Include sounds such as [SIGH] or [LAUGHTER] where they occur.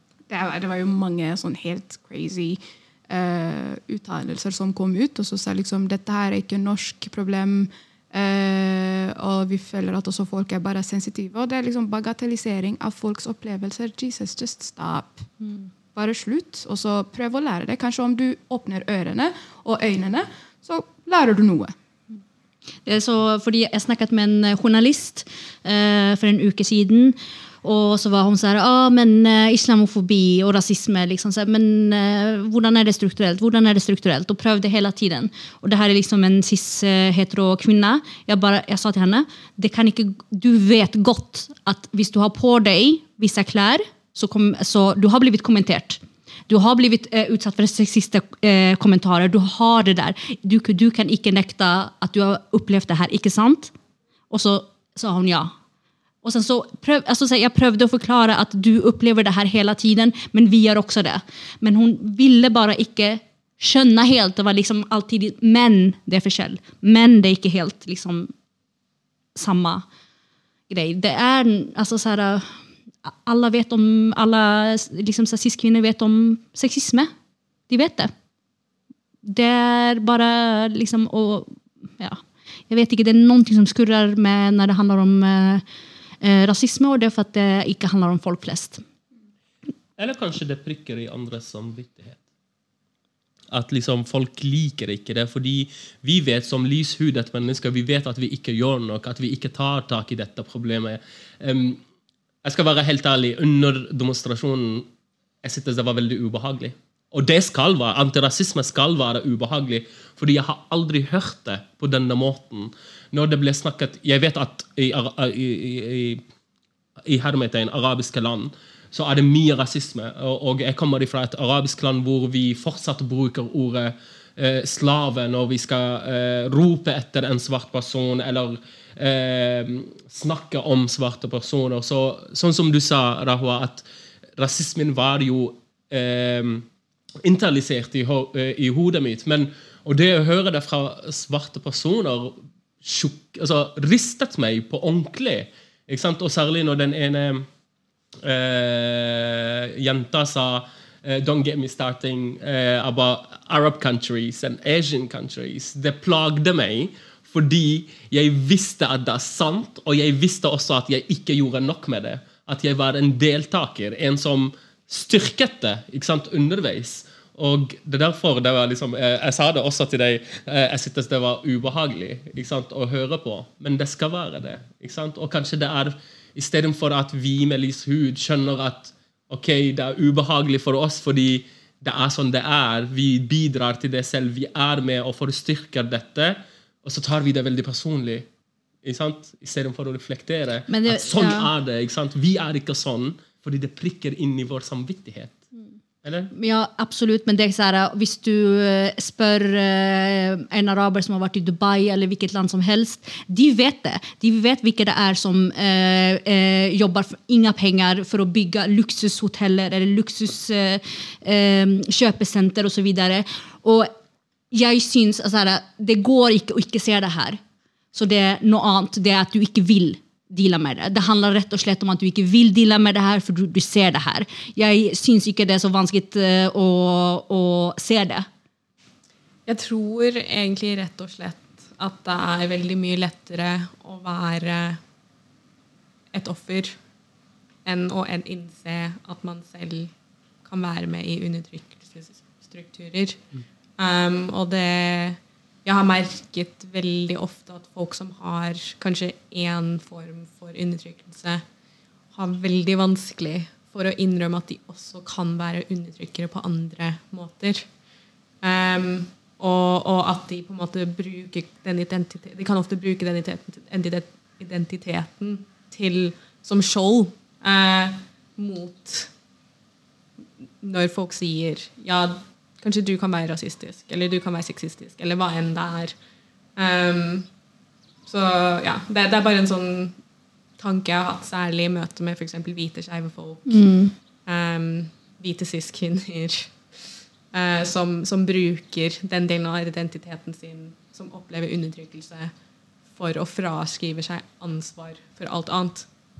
det var jo mange sånn helt crazy eh, uttalelser som kom ut. Og så sa liksom dette her er ikke norsk problem. Eh, og vi føler at også folk er bare sensitive. Og det er liksom bagatellisering av folks opplevelser. Jesus, just stop. Bare slutt, og så prøv å lære det. Kanskje om du åpner ørene og øynene, så lærer du noe. Det er så, fordi Jeg snakket med en journalist eh, for en uke siden. Og så var hun sånn ah, men eh, islamofobi og rasisme liksom, så, Men uh, hvordan er det strukturelt? Hvordan er det strukturelt? Og prøvde hele tiden. Og det her er liksom en cis-hetero kvinne. Jeg, bare, jeg sa til henne ikke, du vet godt at hvis du har på deg visse klær, så, kom, så du har blitt kommentert. Du har blitt eh, utsatt for sexiste eh, kommentarer. Du har det der. Du, du kan ikke nekte at du har opplevd det her, ikke sant? Og så sa hun ja. Og sen så pröv, alltså, så jeg prøvde å forklare at du opplever det her hele tiden, men vi gjør også det. Men hun ville bare ikke skjønne helt. Det var liksom alltid Men det er forskjell. Men det er ikke helt liksom samme grej. Det er altså så här, Alla vet om, alla liksom, cis-kvinnor vet om sexisme. De vet det. Det er bare liksom å ja, Jeg vet ikke, det er noe som skurrer med når det handler om eh, eh, rasisme, og det er for at det ikke handler om folk flest. Eller kanskje det prikker i andres samvittighet. At liksom folk liker ikke det, fordi vi vet som lyshudet mennesker vi vet at vi ikke gjør nok, at vi ikke tar tak i dette problemet. Um, jeg skal være helt ærlig, under demonstrasjonen jeg synes det var veldig ubehagelig. Og det skal være, antirasisme skal være ubehagelig, fordi jeg har aldri hørt det på denne måten. Når det ble snakket Jeg vet at i, i, i, i hermetegn arabiske land, så er det mye rasisme. Og jeg kommer fra et arabisk land hvor vi fortsatt bruker ordet eh, slave når vi skal eh, rope etter en svart person eller eh, snakke om svarte personer. Så, sånn som du sa, Rahwa, at rasismen var jo eh, internalisert i, ho eh, i, hodet mitt. Men, og det å høre det fra svarte personer sjok, altså, ristet meg på ordentlig. Og særlig når den ene eh, jenta sa Uh, don't get me starting uh, about Arab countries and Asian countries. Det plagde meg fordi jeg visste at det er sant, og jeg visste også at jeg ikke gjorde nok med det. At jeg var en deltaker, en som styrket det underveis. Og det er derfor det var liksom, eh, Jeg sa det også til deg. Eh, jeg syntes det var ubehagelig ikke sant, å høre på, men det skal være det. ikke sant? Og kanskje det er istedenfor at vi med lys hud skjønner at ok, det er ubehagelig for oss fordi det er sånn det er, vi bidrar til det selv, vi er med og forstyrker dette, og så tar vi det veldig personlig. Istedenfor å reflektere det, at sånn ja. er det. Vi er ikke sånn fordi det prikker inn i vår samvittighet. Eller? Ja, absolutt. Men det er sånn, hvis du eh, spør eh, en araber som har vært i Dubai, eller hvilket land som helst, de vet det. De vet hvilke det er som eh, jobber for ingen penger for å bygge luksushoteller eller luksuskjøpesenter eh, osv. Og, og jeg syns altså, det går ikke å ikke se det her. Så det er noe annet. Det er at du ikke vil deale med det. Det handler rett og slett om at du ikke vil deale med det her, for du, du ser det her. Jeg syns ikke det er så vanskelig uh, å, å, se det. Jeg tror egentlig rett og slett at det er veldig mye lettere å være et offer enn å innse at man selv kan være med i undertrykkelsesstrukturer. Mm. Um, og det jeg har merket veldig ofte at folk som har kanskje én form for undertrykkelse, har veldig vanskelig for å innrømme at de også kan være undertrykkere på andre måter. Um, og, og, at de på en måte bruker den identiteten De kan ofte bruke den identiteten til, som skjold uh, mot når folk sier ja, Kanskje du kan være rasistisk, eller du kan være sexistisk, eller hva enn det er. Um, så ja, det, det, er bare en sånn tanke jeg har hatt, særlig i møte med f.eks. hvite, skeive folk. Mm. Um, hvite cis-kvinner. Uh, [LAUGHS] som, som, bruker den delen av identiteten sin, som opplever undertrykkelse, for å fraskrive seg ansvar for alt annet.